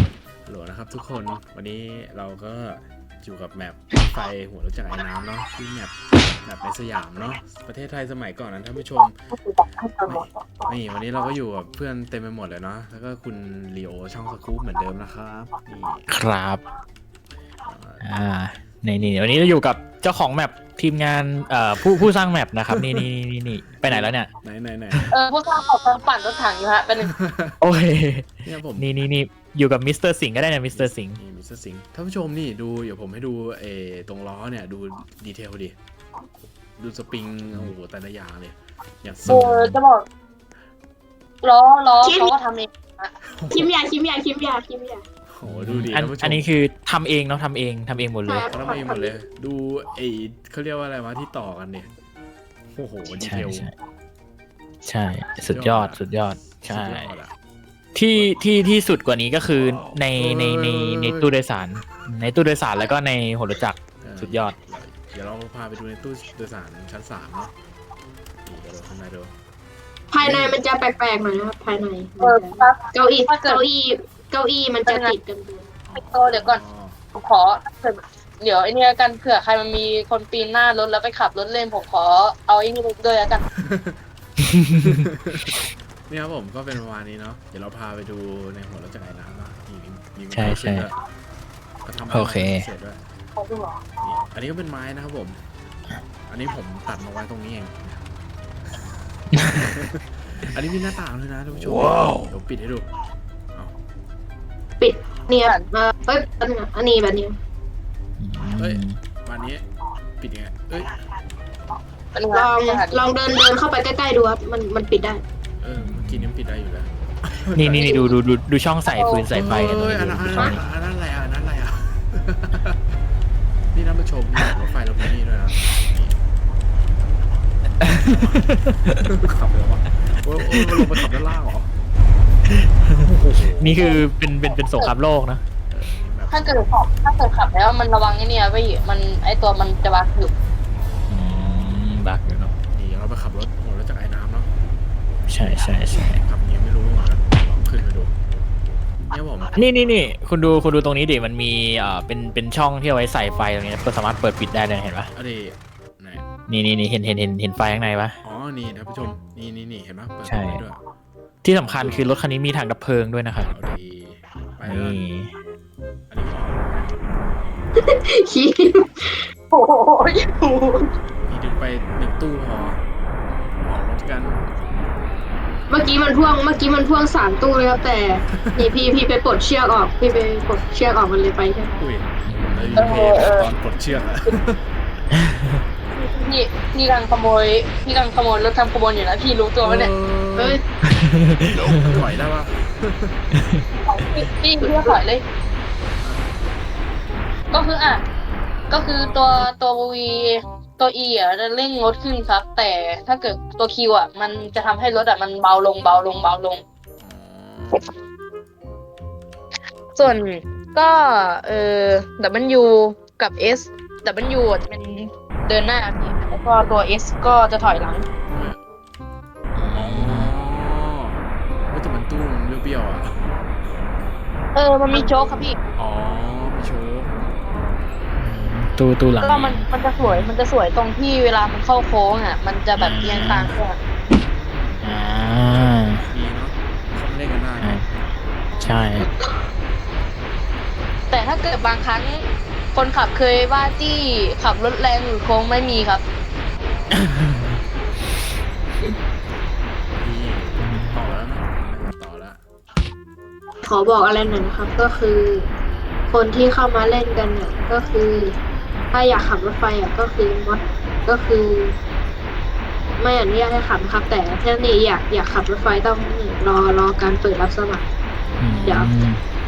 ฮัลโหลนะครับทุกคน วันนี้เราก็อยู่กับแมปไฟหัวรถจักรไอ้น้ำเนาะที่แมปแมปในสยามเนาะ ประเทศไทยสมัยก่อนนะท่านผู้ชม นี่วันนี้เราก็อยู่กับเพื่อนเต็มไปหมดเลยเนาะ แล้วก็คุณลีโอช่องสกู๊ปเหมือนเดิมนะครับนี่ครับ อ่ออ่านี่นี่วันนี้เราอยู่กับ เจ้าของแมปทีมงานเอ่อผู้ผู้สร้างแมปนะครับนี่นี่นี่นี่ไปไหนแล้วเนี่ยไหนไหนไหนเออผู้สร้างออกกำลังปั่นรถถังอยู่ฮะเป็นหนึ่งโอเคเนี่ยผมนี่นี่นี่อยู่กับมิสเตอร์สิงห์ก็ได้นะมิสเตอร์สิงห์นี่มิสเตอร์สิงห์ท่านผู้ชมนี่ดูเดี๋ยวผมให้ดูเออตรงล้อเนี่ยดูดีเทลดิดูสปริงโอ้โหแต่ละอย่างเลยอย่างเอสุดอจะบอกล้อล้อเขาก็ทำเองคิมยาคิมยาคิมยาคิมยา โอ้โหดูดิอันท่านผู้ชมอันนี้คือทำเองเนาะทำเองทำเองหมดเลย เขาทำเองหมดเลย ดูไอ้เขาเรียกว่าอะไรวะที่ต่อกันเนี่ยโอ้โหดีใช่เทลใช่ใช่ สุดยอดสุดยอดใช่ สุดยอดอะ ที่ที่ที่สุดกว่านี้ก็คือในในในในตู้โดยสาร ในตู้โดยสารแล้วก็ในหัวรถจักร เสุดยอด เดี๋ยวเราพาไปดูในตู้โดยสารชั้นสามเนาะนี่เดี๋ยวเราข้างในดูภายในมันจะแปลกๆหน่อยนะครับภายใน เออถ้าเก้าอี้เก้าอี้ เก้าอี้มันจะติดกันอยู่โตเดี๋ยวก่อนผมขอเดี๋ยวไอ้นี่ละกันเผื่อใครมันมีคนปีนหน้ารถแล้วไปขับรถเล่นผมขอเอาไอ้นี่ด้วยละกันนี่ครับผมก็เป็นประมาณนี้เนาะเดี๋ยวเราพาไปดูในหัวรถจักรยานน้ำเนาะนี่มีมีใช่ใช่ก็ทำโอเคเสร็จด้วยเขาดูเหรอนี่อันนี้ก็เป็นไม้นะครับผม อันนี้ผมตัดมาไว้ตรงนี้เอง อันนี้มีหน้าต่างด้วยนะท่านผู้ชมเดี๋ยวปิดให้ดูเอา ปิดเนี่ยเออเอ้ยอันนี้อันนี้แบบนี้เฮ้ยบานนี้ปิดยังไงเอ้ย เป็นลไงองสถานีลองเดินเดินเข้าไปใกล้ๆดูครับมันมันปิดได้เออเมื่อกี้นี้มันปิดได้อยู่แล้วนี่นี่นี่ดูดูดูดูช่องใส่ฟืนใส่ไฟกันตรงเอ้ยนี้อันดูนั้นดูอันช่องนั้นนี้อันนั้นอะไรอะอันนั้นอะไรอะ นี่ท่านผู้ชมนี่รถไฟเรามีนี่ด้วยนะนี่ขับเลยวะโอ้ยโอ้ยลงไปขับด้านล่างเหรอโอ้โห นี่คือเป็นเป็นเป็นสงครามโลกนะเออแบบถ้าเกิดขับถ้าเกิดขับแล้วมันระวังไอ้เนี่ยไว้ยมันไอตัวมันจะบักอยู่อืมบักอยู่เนาะนี่เราไปขับรถหัวรถจากไอ้น้ำเนาะใช่ใช่ใช่ขับเงี้ยไม่รู้เหมือนกันลองขึ้นไปดูเนี่ยผมนี่นี่นี่คุณดูคุณดูตรงนี้ดิมันมีเอ่อเป็นเป็นช่องที่เอาไว้ใส่ไฟตรงนี้ก็สามารถเปิดปิดได้เลยเห็นปะอันนี้ไหนนี่นี่นี่เห็นเห็นเห็นเห็นไฟข้างในปะอ๋อนี่ท่านผู้ชมนี่นี่นี่เห็นปะเปิดใช่ไฟด้วย ที่สำคัญคือรถคันนี้มีถังดับเพลิงด้วยนะครับเอาดีไปแล้วนี่อันนี้ของคิมโอ้โหนี่ดึงไปหนึ่งตู้พอออกรถกันเมื่อกี้มันพ่วงเมื่อกี้มันพ่วงสามตู้เลยครับแต่นี่พี่พี่ไปปลดเชือกออก พี่ไปปลดเชือกออกมันเลยไปใช่ไหม อุ้ยเลยเพลงตอนปลดเชือกอะพี่พี่กำลังขโมยพี่กำลังขโมยรถทำขบวนอยู่นะพี่รู้ตัวไหมเนี่ย เอ้ ยถอยได้ปะพี่พี่พี่ก็ถอยเลย ก็คืออะ ก็คือตัวตัววีตัวอีอะจะเร่งรถขึ้นครับ แต่ถ้าเกิดตัวคิวอะ มันจะทำให้รถอะมันเบาลงเบาลงเบาลงอ๋อส่วนก็ เออ W กับ S W จะเป็นเดินหน้าพี่แล้วก็ตัว S ก็จะถอยหลัง ตู้มันเบี้ยวๆอะ เออ มันมีโจ๊กครับพี่ อ๋อมีโชว์ตู้ตู้หลังก็มันมันจะสวยมันจะสวยตรงที่เวลามันเข้าโค้งอะ มันจะแบบเอียงตามด้วยอ่าดีเนาะเขาไม่เล่นกันได้นะใช่แต่ถ้าเกิดบางครั้งคนขับเคยว่าจี้ขับรถแรงหรือโค้งไม่มีครับ อบอกอะไรหน่อยนะครับ ก็คือ คนที่เข้ามาเล่นกันเนี่ยก็คือ ถ้าอยากขับรถไฟอะก็คือมดก็คือ ไม่อนุญาตให้ขับนะครับ แต่ถ้านี่อยากอยากขับรถไฟต้องรอรอการเปิดรับสมัคร เดี๋ยว